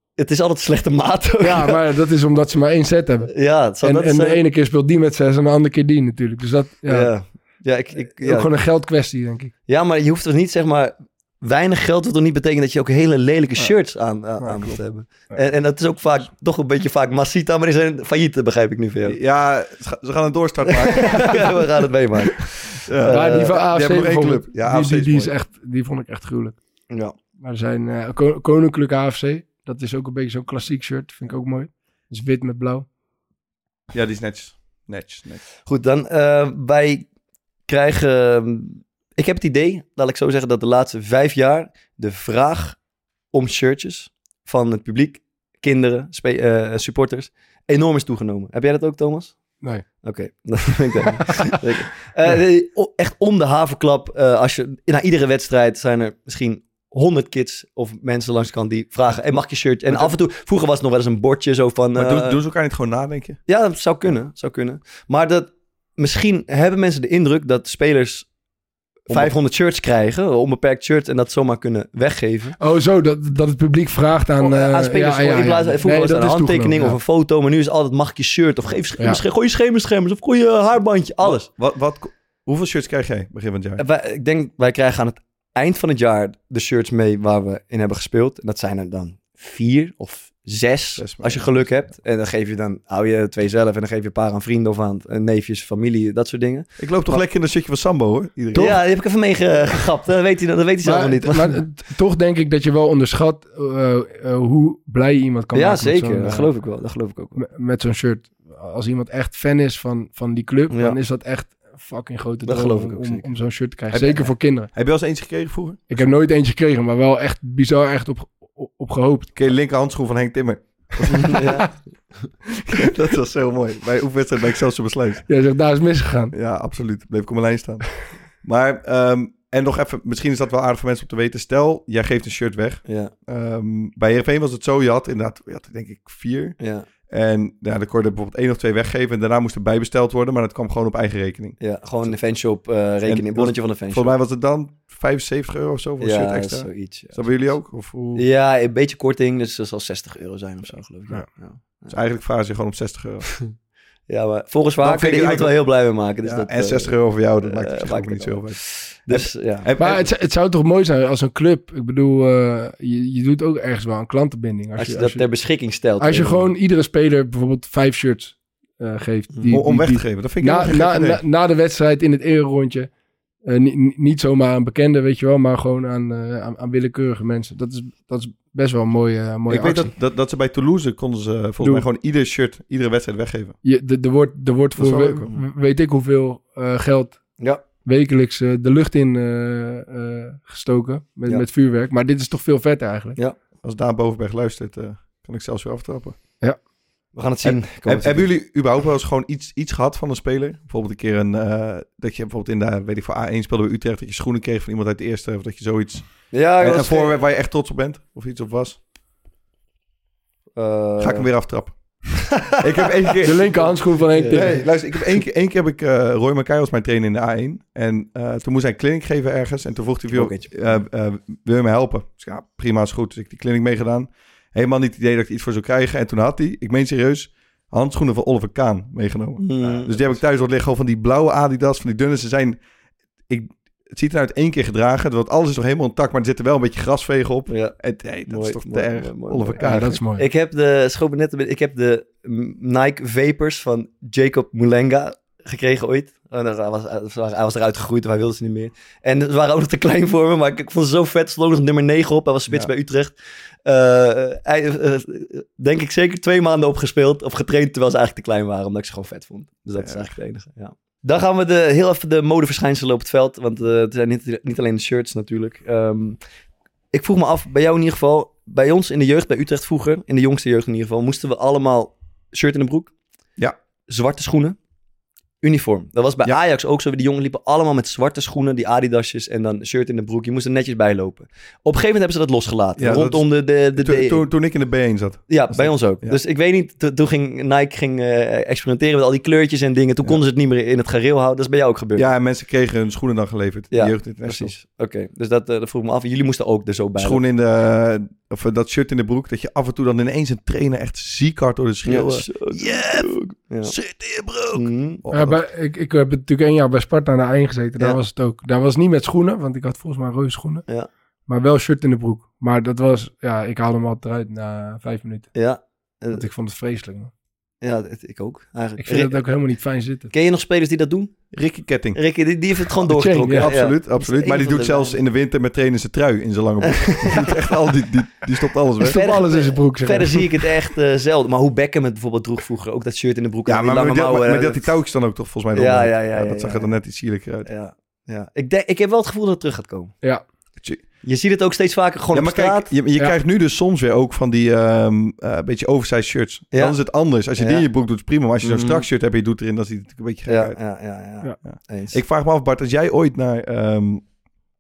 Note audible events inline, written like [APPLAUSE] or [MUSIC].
Het is altijd slechte maat. ook. [LAUGHS] Ja, maar dat is omdat ze maar één set hebben. ja het zou En, dat en de zijn. ene keer speelt die met zes en de andere keer die natuurlijk. Dus dat ja, Ja, ja. ik, ik, ook ja. gewoon een geldkwestie, denk ik. Ja, maar je hoeft er niet, zeg maar... Weinig geld wil toch niet betekenen dat je ook hele lelijke shirts aan, aan, aan moet hebben. En, en dat is ook vaak, toch een beetje vaak Masita, maar die zijn failliet, begrijp ik nu van jou. Ja, ze ga- ze gaan een doorstart maken. [LAUGHS] Dus, eh, We gaan het meemaken. Ja. maar die van die AFC hebben nog één bijvoorbeeld, club. Ja, die, AFC die, is die is mooi. echt, die vond ik echt gruwelijk. Ja. Maar er zijn eh, ko- Koninklijk AFC, dat is ook een beetje zo'n klassiek shirt, vind ik ook mooi. Dus wit met blauw. ja, die is netjes. Netjes, netjes. Goed, dan eh, wij krijgen... ehm, Ik heb het idee, laat ik zo zeggen, dat de laatste vijf jaar... de vraag om shirtjes van het publiek, kinderen, spe- eh, supporters... enorm is toegenomen. Heb jij dat ook, Thomas? Nee. Oké, [LAUGHS] dat vind ik dan. Zeker. Eh, nee, o- echt om de havenklap. eh, als je, na iedere wedstrijd zijn er misschien honderd kids of mensen langs de kant die vragen: en mag ik je shirt? En af en toe, vroeger was het nog wel eens een bordje zo van. Maar eh, doen, doen ze elkaar niet gewoon nadenken? Ja, dat zou kunnen, zou kunnen. Maar dat, misschien hebben mensen de indruk dat spelers 500 shirts krijgen, onbeperkt shirt, en dat zomaar kunnen weggeven. Oh, zo, dat, dat het publiek vraagt aan... eh, Oh, aan spelers ja, ja, ja. in plaats van vroeger Nee, was dat het een is handtekening toegenomen, of een foto, maar nu is het altijd mag ik je shirt of geef Ja. schermers, gooi je schemerschermers of gooi je haarbandje, alles. Wat, wat, hoeveel shirts krijg jij begin van het jaar? Eh, Wij, ik denk, wij krijgen aan het eind van het jaar de shirts mee waar we in hebben gespeeld. En dat zijn er dan vier of zes, Zes maar, als je geluk hebt. En dan geef je dan, hou je twee zelf en dan geef je een paar aan vrienden of aan eh, neefjes, familie, dat soort dingen. Ik loop toch lekker in dat shirtje van Sambo, hoor. Iedereen. Ja, die heb ik even meegegapt. Dat weet hij, dat weet hij zelf nog Maar, niet. maar [LAUGHS] het- toch denk ik dat je wel onderschat eh, eh, hoe blij je iemand kan ja, maken. met zeker. zo'n, Dat eh, geloof ik wel. Dat [LAUGHS] geloof ik ook wel. me- met zo'n shirt. Als iemand echt fan is van, van die club, Ja. dan is dat echt een fucking grote Dat droom geloof ik ook om, zeker. om zo'n shirt te krijgen. Heb je- Zeker voor kinderen. Heb je wel eens eentje gekregen vroeger? Ik heb nooit eentje gekregen, maar wel echt bizar echt op, op, op gehoopt. Oké, linker handschoen van Henk Timmer. [LAUGHS] ja. dat was zo mooi. Bij oefenwedstrijd bij Excelsior besluit. Jij zegt, daar is misgegaan. Ja, absoluut. Bleef ik op mijn lijn staan. [LAUGHS] Maar, ehm, en nog even, misschien is dat wel aardig voor mensen om te weten. Stel, jij geeft een shirt weg. Ja, Ehm, bij Heerenveen was het zo, je had inderdaad, je had denk ik vier. ja, En ja, dan kon je er bijvoorbeeld één of twee weggeven. En daarna moest er bijbesteld worden, maar dat kwam gewoon op eigen rekening. ja. Gewoon de fanshop eh En rekening, dat- bonnetje van de fanshop. Volgens mij was het dan 75 euro of zo voor een shirt ja, extra. zoiets. Ja. Is dat bij jullie ook? Of hoe? Ja, een beetje korting, dus dat zal 60 euro zijn of zo, geloof ik. Ja, Ja. ja. Dus eigenlijk vragen ze je gewoon om 60 [LAUGHS] euro. Dus Ja, maar volgens mij Dan kan vind je ik iemand wel heel blij mee maken. Dus Ja, dat, en eh, 60 euro voor jou, dat maakt eh, het maakt verschil ook het niet zo heel veel. Dus ja. Heb- Maar heb- het, zou- het zou toch mooi zijn als een club... Ik bedoel, eh, je, je doet ook ergens wel een klantenbinding. Als, Als je als dat je, ter beschikking stelt. als je eh, gewoon iedere speler bijvoorbeeld vijf shirts eh, geeft. Die, om, om die- Hmm. weg te die- geven, dat vind ik na, helemaal geen na, gek idee. na, na de wedstrijd in het ererondje Eh, ni- ni- niet zomaar aan bekenden, weet je wel, maar gewoon aan, eh, aan, aan willekeurige mensen. Dat is, dat is best wel een mooie, eh, mooie ik weet actie. dat, dat, dat ze bij Toulouse konden ze eh, volgens Doe. mij gewoon ieder shirt, iedere wedstrijd weggeven. Je, de, de wordt, de wordt Dat is voor wel we- leuk, we- weet ik hoeveel eh, geld Ja. wekelijks eh, de lucht in eh, eh, gestoken met, Ja. met vuurwerk. Maar dit is toch veel vetter eigenlijk. Als Daan Bovenberg luistert, eh, kan ik zelfs weer aftrappen. We gaan het zien. Heb- hebben jullie überhaupt wel eens gewoon iets, iets gehad van een speler? Bijvoorbeeld een keer een, eh, dat je bijvoorbeeld in de, weet ik voor A1 speelde bij Utrecht, dat je schoenen kreeg van iemand uit de eerste, of dat je zoiets, Ja, ik een, een was- voorwerp waar je echt trots op bent, of iets op was. Eh, Ga ik hem weer [LAUGHS] aftrappen. ik heb één keer... De linker handschoen van Henk Timmer. Nee, luister, ik heb één keer, één keer heb ik eh, Roy Makai als mijn trainer in de A1. En eh, toen moest hij een clinic geven ergens. En toen vroeg hij, wil, Oké. eh, eh, wil je me helpen? Dus ik, ja, prima, is goed. Dus ik die clinic meegedaan. Helemaal niet het idee dat ik er iets voor zou krijgen. En toen had hij, ik meen serieus, handschoenen van Oliver Kaan meegenomen. Hmm. Dus die heb ik thuis wat liggen. Gewoon van die blauwe Adidas, van die dunne. Ze zijn... Ik, het ziet eruit één keer gedragen. Want alles is nog helemaal intact. Maar er zit er wel een beetje grasvegen op. Ja. En, hey, dat Mooi, is toch te mooi, erg. mooi, mooi, Oliver mooi. Kaan. Ja, dat is mooi. Ik heb de, schoot me net te binnen, ik heb de mm, Nike Vapors van Jacob Mulenga gekregen ooit. En dat- Hij was, hij was eruit gegroeid, maar hij wilde ze niet meer. En ze waren ook nog te klein voor me, maar ik, ik vond ze zo vet. Ze stond ook nog nummer 9 op, hij was spits Ja. bij Utrecht. Eh, hij, eh, denk ik zeker twee maanden opgespeeld of getraind, terwijl ze eigenlijk te klein waren, omdat ik ze gewoon vet vond. Dus dat is Erg. eigenlijk het enige, ja. Dan gaan we de, heel even de modeverschijnselen op het veld. Want eh, het zijn niet, niet alleen de shirts natuurlijk. Ehm, ik vroeg me af, bij jou in ieder geval, bij ons in de jeugd, bij Utrecht vroeger, in de jongste jeugd in ieder geval, moesten we allemaal shirt in de broek. Ja. Zwarte schoenen. Uniform. Dat was bij Ja. Ajax ook zo. Die jongen liepen allemaal met zwarte schoenen, die adidasjes en dan shirt in de broek. Je moest er netjes bij lopen. Op een gegeven moment hebben ze dat losgelaten. Ja, dat rondom de, de, E. de, Toen, de- toen, toen ik in de B1 zat. ja, Was bij dat- ons ook. ja. Dus ik weet niet, to- toen ging Nike ging, eh, experimenteren met al die kleurtjes en dingen. Toen Ja. konden ze het niet meer in het gareel houden. Dat is bij jou ook gebeurd. Ja, en mensen kregen hun schoenen dan geleverd. Ja, Ja, jeugd international. precies. Oké, dus dat, eh, dat vroeg me af. Jullie moesten ook er zo bij. Schoen in de, of eh, dat shirt in de broek, dat je af en toe dan ineens een trainer echt ziek hard door de lopen. schreeuwen. Ja, zo- Ja. Shirt in je broek! Mhm. Oh, Ja, dat- bij- ik, ik heb natuurlijk één jaar bij Sparta aan de eind gezeten. Daar Ja. was het ook. Daar was het niet met schoenen, want ik had volgens mij reuzeschoenen. Ja. Maar wel shirt in de broek. Maar dat was, ja, ik haalde hem altijd eruit na vijf minuten. Ja, Want ik vond het vreselijk. man. ja het- ik ook. Eigenlijk. Ik vind Ri- het ook helemaal niet fijn zitten. Ken je nog spelers die dat doen? Ricky Ketting. Ricky, die, die heeft het Oh, gewoon Chang, doorgetrokken. ja, Ja, absoluut, absoluut. Maar die doet zelfs in de winter met trainers zijn trui in zijn lange broek. [LAUGHS] die, doet echt al, die, die, die stopt alles weg. Stop alles in zijn broek. zeg. Verder zie ik het echt eh, zelden. Maar hoe Beckham het bijvoorbeeld droeg vroeger. Ook dat shirt in de broek. en Ja, die maar lange met, dat- mouwen, met dat eh, die touwtjes dan ook toch volgens mij. Ja, eronder. ja, ja, ja, dat zag ja. er dan net iets zieliger uit. Ja, ja. Ik, denk, ik heb wel het gevoel dat het terug gaat komen. Ja. Je ziet het ook steeds vaker gewoon Ja, op maar straat. kijk, je, je Ja. krijgt nu dus soms weer ook van die ehm, eh, beetje oversized shirts. Ja. Dan is het anders. Als je die Ja. in je broek doet, is prima. Maar als je zo'n Mhm. strak shirt hebt en je doet erin, dan ziet het natuurlijk een beetje gek ja, uit. ja, ja, ja, Ja. Eens. Ik vraag me af, Bart, als jij ooit naar ehm,